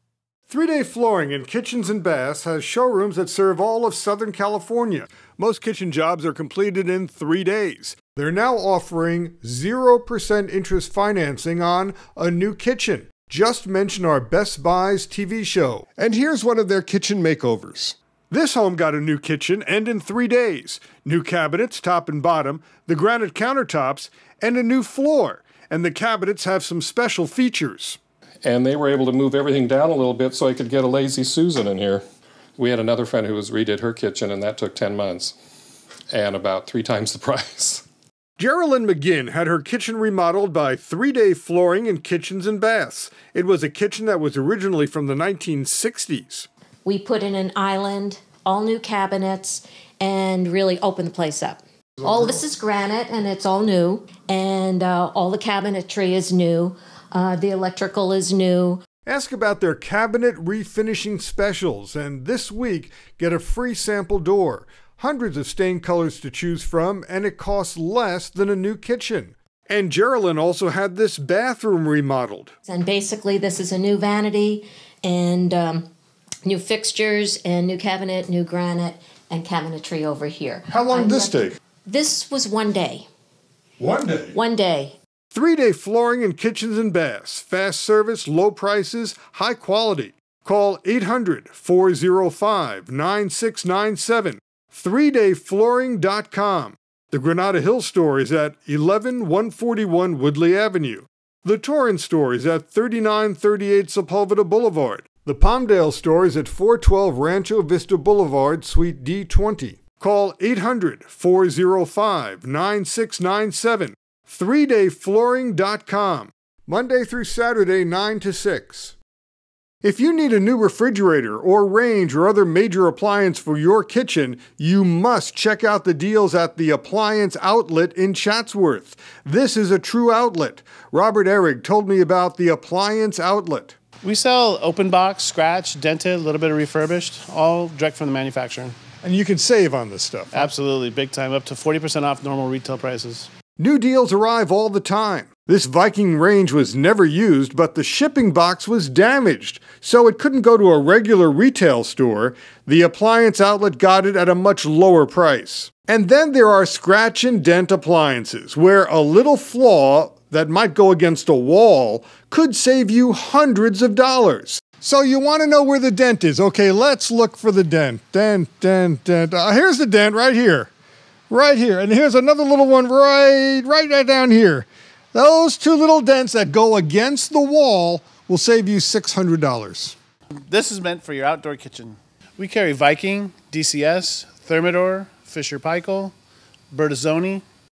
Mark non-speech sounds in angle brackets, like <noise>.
Three Day Flooring in Kitchens and Baths has showrooms that serve all of Southern California. Most kitchen jobs are completed in three days. They're now offering 0% interest financing on a new kitchen. Just mention our Best Buys TV show. And here's one of their kitchen makeovers. This home got a new kitchen and in three days. New cabinets, top and bottom, the granite countertops, and a new floor. And the cabinets have some special features. And they were able to move everything down a little bit so I could get a lazy Susan in here. We had another friend who was redid her kitchen, and that took 10 months and about three times the <laughs> price. Geraldine McGinn had her kitchen remodeled by three day flooring and kitchens and baths. It was a kitchen that was originally from the 1960s. We put in an island, all new cabinets, and really open the place up. All this is granite and it's all new, and uh, all the cabinetry is new. Uh, the electrical is new. Ask about their cabinet refinishing specials, and this week get a free sample door. Hundreds of stain colors to choose from, and it costs less than a new kitchen. And Geraldine also had this bathroom remodeled. And basically, this is a new vanity and um, new fixtures and new cabinet, new granite, and cabinetry over here. How long did this take? This was one day. One day. One day. Three day flooring in kitchens and baths. Fast service, low prices, high quality. Call 800 405 9697. 3dayflooring.com. The Granada Hill store is at 11141 Woodley Avenue. The Torrance store is at 3938 Sepulveda Boulevard. The Palmdale store is at 412 Rancho Vista Boulevard, Suite D20. Call 800 405 9697. 3dayflooring.com. Monday through Saturday, 9 to 6. If you need a new refrigerator or range or other major appliance for your kitchen, you must check out the deals at the Appliance Outlet in Chatsworth. This is a true outlet. Robert Ehrig told me about the Appliance Outlet. We sell open box, scratch, dented, a little bit of refurbished, all direct from the manufacturer. And you can save on this stuff. Absolutely, big time, up to 40% off normal retail prices. New deals arrive all the time. This Viking range was never used, but the shipping box was damaged, so it couldn't go to a regular retail store. The appliance outlet got it at a much lower price. And then there are scratch and dent appliances, where a little flaw that might go against a wall could save you hundreds of dollars. So you want to know where the dent is. Okay, let's look for the dent. Dent, dent, dent. Uh, here's the dent right here. Right here. And here's another little one right, right down here. Those two little dents that go against the wall will save you $600. This is meant for your outdoor kitchen. We carry Viking, DCS, Thermador, Fisher Paykel, Bertazzoni.